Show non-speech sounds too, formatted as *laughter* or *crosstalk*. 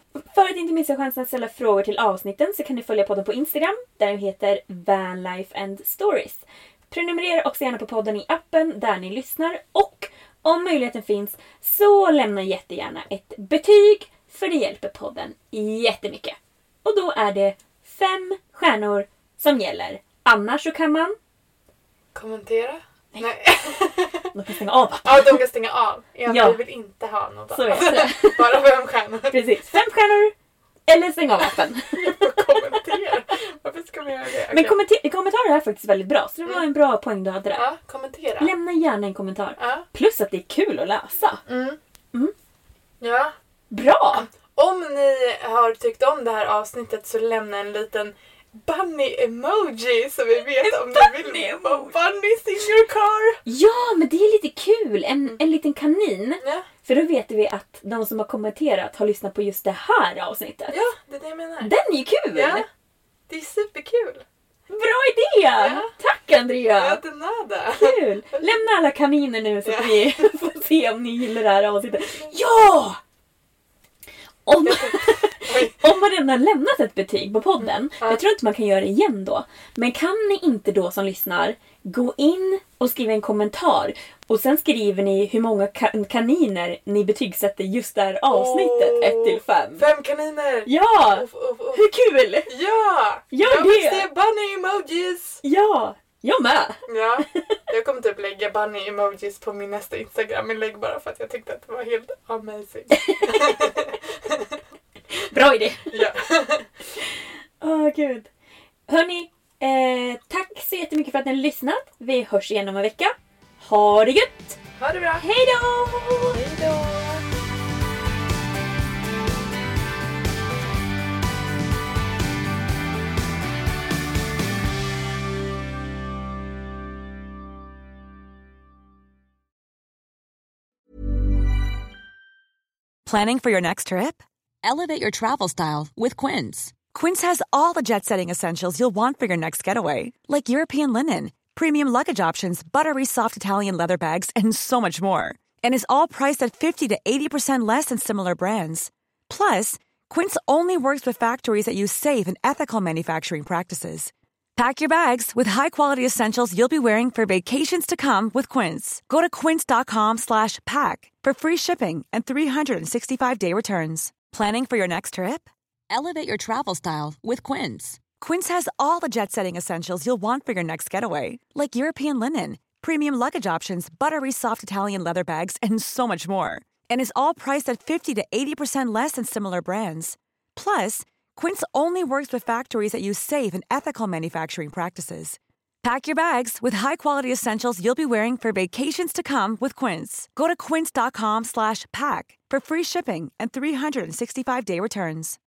För att inte missa chansen att ställa frågor till avsnitten så kan ni följa podden på Instagram där den heter Vanlife and Stories. Prenumerera också gärna på podden i appen där ni lyssnar och om möjligheten finns så lämna jättegärna ett betyg för det hjälper podden jättemycket. Och då är det fem stjärnor som gäller. Annars så kan man... Kommentera? Nej. Man *laughs* kan stänga av ja, de kan stänga av. Jag Ja. vill inte ha något Så annat. *laughs* Bara fem stjärnor. Precis. Fem stjärnor eller stäng av appen. Jag *laughs* får kommentera. Varför ska man göra det? Men Okej. kommenter- kommentarer är faktiskt väldigt bra. Så det var en bra poäng du hade där. Ja, kommentera. Lämna gärna en kommentar. Ja. Plus att det är kul att läsa. Mm. Mm. Ja. Bra! Om ni har tyckt om det här avsnittet så lämna en liten bunny-emoji så vi vet om ni vill ha bunnies in your car. Ja, men det är lite kul. En, en liten kanin. Ja, För då vet vi att de som har kommenterat har lyssnat på just det här avsnittet. ja det är det jag menar. Den är ju kul! Ja, det är superkul. Bra idé! Ja. Tack Andrea! Ja. Kul! Lämna alla kaniner nu så att Ja. vi *laughs* får se om ni gillar det här avsnittet. Ja! Om. *laughs* om man redan har lämnat ett betyg på podden, Ja. jag tror inte man kan göra det igen då. Men kan ni inte då som lyssnar gå in och skriva en kommentar och sen skriver ni hur många ka- kaniner ni betygsätter just det här avsnittet Åh, 1 till 5. Fem kaniner. Ja! Uff, uff. Hur kul! Ja! Gör jag vill se bunny-emojis. Ja! Jag med! Ja, *laughs* jag kommer typ lägga bunny-emojis på min nästa Instagram-inlägg bara för att jag tyckte att det var helt amazing. *laughs* *laughs* Bra idé! ja. *laughs* Åh gud. Hörni, eh, tack så jättemycket för att ni har lyssnat. Vi hörs igen om en vecka. Ha det gött! Ha det bra. Hej då! Hej då. Planning for your next trip? Elevate your travel style with Quince. Quince has all the jet setting essentials you'll want for your next getaway, like European linen, premium luggage options, buttery soft Italian leather bags, and so much more. And is all priced at 50 to 80% less than similar brands. Plus, Quince only works with factories that use safe and ethical manufacturing practices. Pack your bags with high-quality essentials you'll be wearing for vacations to come with Quince. Go to quince.com slash pack for free shipping and 365-day returns. Planning for your next trip? Elevate your travel style with Quince. Quince has all the jet-setting essentials you'll want for your next getaway, like European linen, premium luggage options, buttery soft Italian leather bags, and so much more. And is all priced at 50 to 80% less than similar brands. Plus, Quince only works with factories that use safe and ethical manufacturing practices. Pack your bags with high-quality essentials you'll be wearing for vacations to come with Quince. Go to quince.com slash pack for free shipping and 365-day returns.